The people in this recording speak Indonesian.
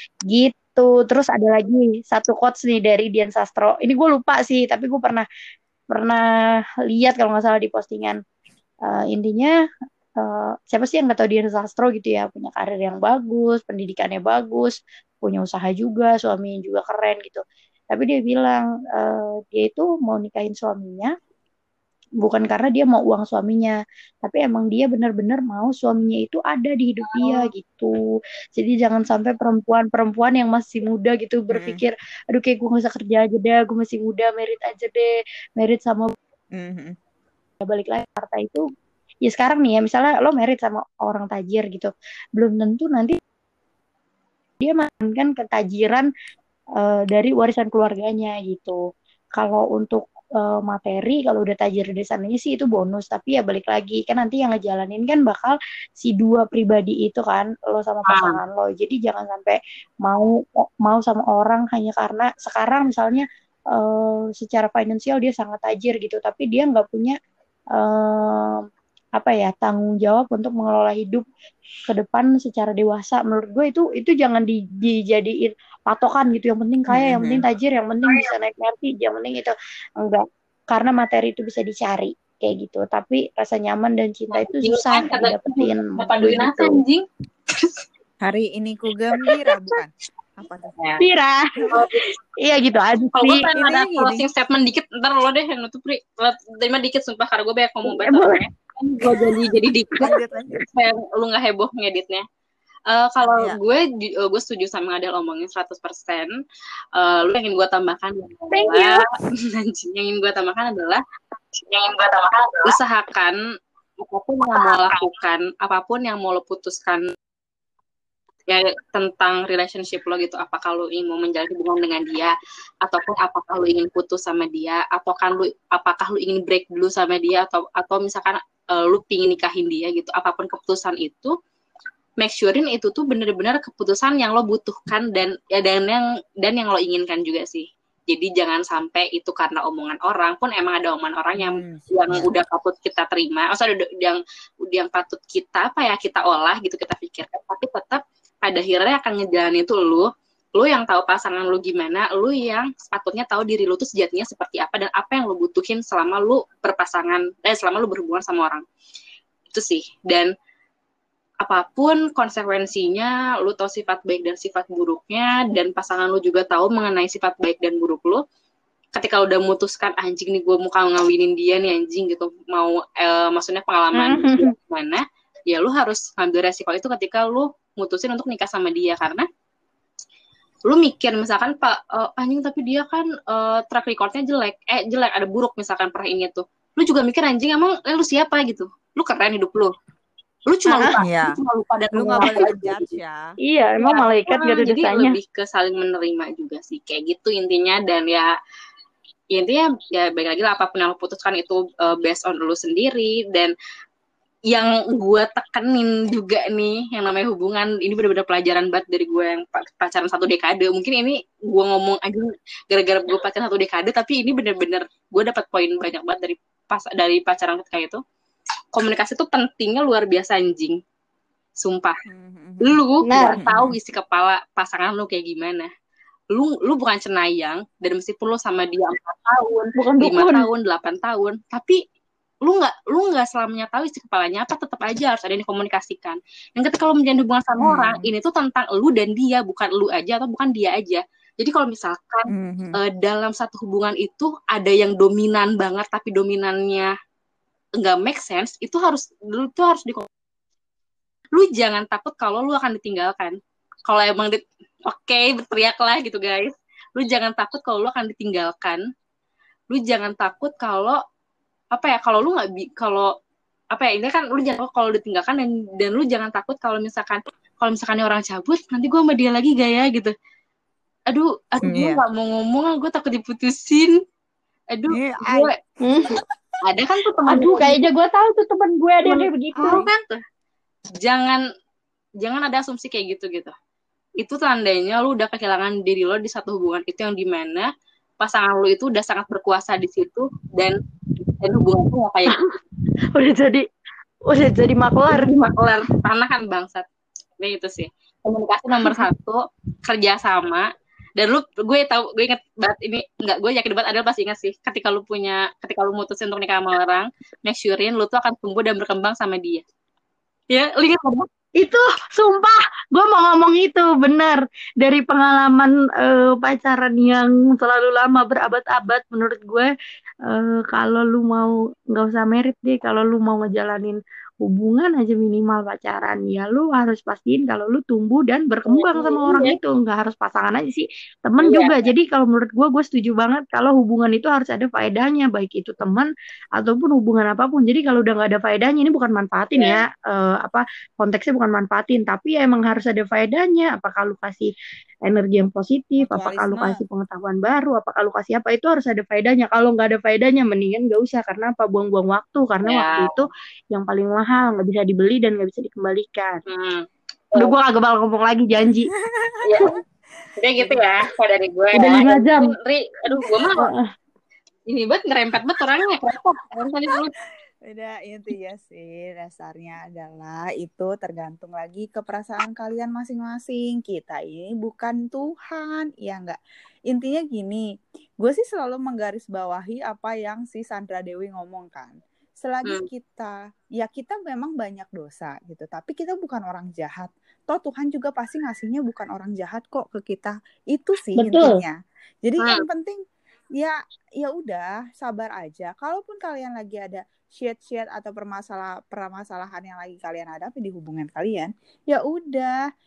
gitu. Terus ada lagi satu quotes nih dari Dian Sastro. Ini gue lupa sih tapi gue pernah pernah lihat kalau nggak salah di postingan. Uh, intinya uh, siapa sih yang nggak tahu dia sastro gitu ya? Punya karir yang bagus pendidikannya bagus punya usaha juga suaminya juga keren gitu. Tapi dia bilang uh, dia itu mau nikahin suaminya bukan karena dia mau uang suaminya tapi emang dia benar-benar mau suaminya itu ada di hidup dia gitu jadi jangan sampai perempuan-perempuan yang masih muda gitu hmm. berpikir aduh kayak gue gak usah kerja aja deh gue masih muda merit aja deh merit sama mm-hmm. balik lagi harta itu ya sekarang nih ya misalnya lo merit sama orang tajir gitu belum tentu nanti dia kan ketajiran uh, dari warisan keluarganya gitu kalau untuk uh, materi kalau udah tajir di sananya sih itu bonus. Tapi ya balik lagi kan nanti yang ngejalanin kan bakal si dua pribadi itu kan lo sama ah. pasangan lo. Jadi jangan sampai mau mau sama orang hanya karena sekarang misalnya uh, secara finansial dia sangat tajir gitu. Tapi dia nggak punya uh, apa ya tanggung jawab untuk mengelola hidup ke depan secara dewasa. Menurut gue itu itu jangan di, dijadiin patokan gitu. Yang penting kaya yang penting tajir yang penting bisa naik MRT yang penting itu. Enggak. Karena materi itu bisa dicari kayak gitu. Tapi rasa nyaman dan cinta itu susah kan, didapetin gitu. anjing. Hari ini ku gembira bukan? Apa tuh? Pira. iya gitu aja sih. Kalau gue pengen ada closing statement dikit, ntar lo deh yang nutup, Pri. Terima dikit sumpah, karena gue banyak ngomong banget gue jadi jadi dikit. Supaya lu nggak heboh ngeditnya Uh, kalau yeah. gue uh, gue setuju sama Adel omongin 100% uh, lu yang ingin gue tambahkan Thank adalah yang ingin gue tambahkan adalah yang ingin gue tambahkan adalah usahakan apa pun yang mau lakukan apa pun yang mau lo putuskan ya tentang relationship lo gitu. Apakah lo ingin mau menjalin hubungan dengan dia ataupun apakah lo ingin putus sama dia atau kan lo apakah lo ingin break dulu sama dia atau atau misalkan uh, lu pingin nikahin dia gitu. Apa pun keputusan itu make surein itu tuh bener-bener keputusan yang lo butuhkan dan ya dan yang dan yang lo inginkan juga sih. Jadi jangan sampai itu karena omongan orang pun emang ada omongan orang yang hmm, yang yeah. udah patut kita terima, maksudnya udah yang yang patut kita apa ya kita olah gitu kita pikirkan, tapi tetap pada akhirnya akan ngejalanin itu lo, lo lu yang tahu pasangan lu gimana lu yang sepatutnya tahu diri lu tuh sejatinya seperti apa dan apa yang lu butuhin selama lu berpasangan eh selama lu berhubungan sama orang. Itu sih. Dan apa pun konsekuensinya lu tahu sifat baik dan sifat buruknya dan pasangan lu juga tahu mengenai sifat baik dan buruk lu. Ketika udah memutuskan anjing nih gue mau ngawinin dia nih anjing gitu. Mau eh, maksudnya pengalaman gimana ya lu harus ngambil resiko itu ketika lu mutusin untuk nikah sama dia. Karena lu mikir misalkan pak uh, anjing tapi dia kan uh, track recordnya jelek. Eh jelek ada buruk misalkan pernah ini tuh. Lu juga mikir anjing emang eh, lu siapa? gitu. Lu keren hidup lu lu cuma lupa iya. lu cuma lupa dan lu nggak boleh judge ya. Iya emang ya, malaikat gak ada jadi dosanya lebih ke saling menerima juga sih kayak gitu intinya. Dan ya ya intinya ya baik lagi lah apa pun yang lo putuskan itu uh, based on lu sendiri. Dan yang gue tekenin juga nih yang namanya hubungan ini benar-benar pelajaran banget dari gue yang pacaran satu dekade. Mungkin ini gue ngomong aja gara-gara gue pacaran satu dekade tapi ini benar-benar gue dapat poin banyak banget dari pas dari pacaran kayak itu komunikasi itu pentingnya luar biasa anjing. Sumpah. Hmm, lu Nah. nggak tahu isi kepala pasangan lu kayak gimana. Lu lu bukan cenayang dan meskipun lu sama dia empat tahun bukan lima dukun. tahun delapan tahun tapi lu nggak lu nggak selamanya tahu isi kepalanya apa tetap aja harus ada yang dikomunikasikan. Dan ketika lu menjalin hubungan sama Hmm. orang ini tuh tentang lu dan dia bukan lu aja atau bukan dia aja. Jadi kalau misalkan Mhm. eh, dalam satu hubungan itu ada yang dominan banget tapi dominannya nggak make sense itu harus lu tuh harus di lu jangan takut kalau lu akan ditinggalkan. Kalau emang di oke berteriaklah gitu guys. Lu jangan takut kalau lu akan ditinggalkan. Lu jangan takut kalau apa ya kalau lu nggak bi- kalau apa ya ini kan lu jangan takut kalau ditinggalkan dan dan lu jangan takut kalau misalkan kalau misalkan orang cabut nanti gue sama dia lagi gak ya gitu. Aduh aduh gue Iya. nggak mau ngomong gue takut diputusin. Aduh Iya, gue. Ada kan tuh teman aduh kayaknya gue tahu tuh teman gue ada yang kayak begitu. Tahu kan tuh. Jangan jangan ada asumsi kayak gitu gitu. Itu tandanya lu udah kehilangan diri lo di satu hubungan itu yang di mana pasangan lu itu udah sangat berkuasa di situ dan dan hubungan itu nggak kayak gitu. udah jadi udah jadi maklar. Di maklar tanah kan bangsat. Kayak itu sih. Komunikasi nomor satu kerjasama dan lu gue tahu gue inget banget ini nggak gue yakin banget ada pasti ingat sih. Ketika lu punya ketika lu mutusin untuk nikah sama orang make surein lu tuh akan tumbuh dan berkembang sama dia. Ya kan? itu sumpah gue mau ngomong itu bener. Dari pengalaman eh, pacaran yang selalu lama berabad-abad menurut gue eh, kalau lu mau nggak usah merit deh kalau lu mau ngejalanin hubungan aja minimal pacaran. Ya lu harus pastiin kalau lu tumbuh dan berkembang sama orang Iya. itu. Nggak harus pasangan aja sih. Temen Iya. juga. Jadi kalau menurut gue gue setuju banget kalau hubungan itu harus ada faedahnya baik itu teman ataupun hubungan apa pun. Jadi kalau udah nggak ada faedahnya ini bukan manfaatin Iya. ya. Eh, apa konteksnya bukan manfaatin tapi ya emang harus ada faedahnya. Apakah lu kasih energi yang positif? Apakah lu Mutualisme. kasih pengetahuan baru? Apakah lu kasih apa? Itu harus ada faedahnya. Kalau nggak ada faedahnya mendingan nggak usah. Karena apa? Buang-buang waktu. Karena Ya. waktu itu yang paling mahal nggak bisa dibeli dan nggak bisa dikembalikan Hmm. udah gue kagak bakal ngomong lagi janji Ya. Kayak gitu ya, kalau dari gue. Udah lima jam. Ri, aduh gue mah ini banget ngerempet banget orangnya. Dulu. Udah intinya sih dasarnya adalah itu tergantung lagi ke perasaan kalian masing-masing. Kita ini bukan Tuhan, ya enggak. Intinya gini, gue sih selalu menggarisbawahi apa yang si Sandra Dewi ngomong kan. Selagi Hmm. kita, ya kita memang banyak dosa gitu, tapi kita bukan orang jahat. Toh Tuhan juga pasti ngasihnya bukan orang jahat kok ke kita. Itu sih Betul. intinya. Jadi Hmm. yang penting ya ya udah sabar aja. Kalaupun kalian lagi ada shit-shit atau permasalahan permasalahan yang lagi kalian hadapi di hubungan kalian, ya udah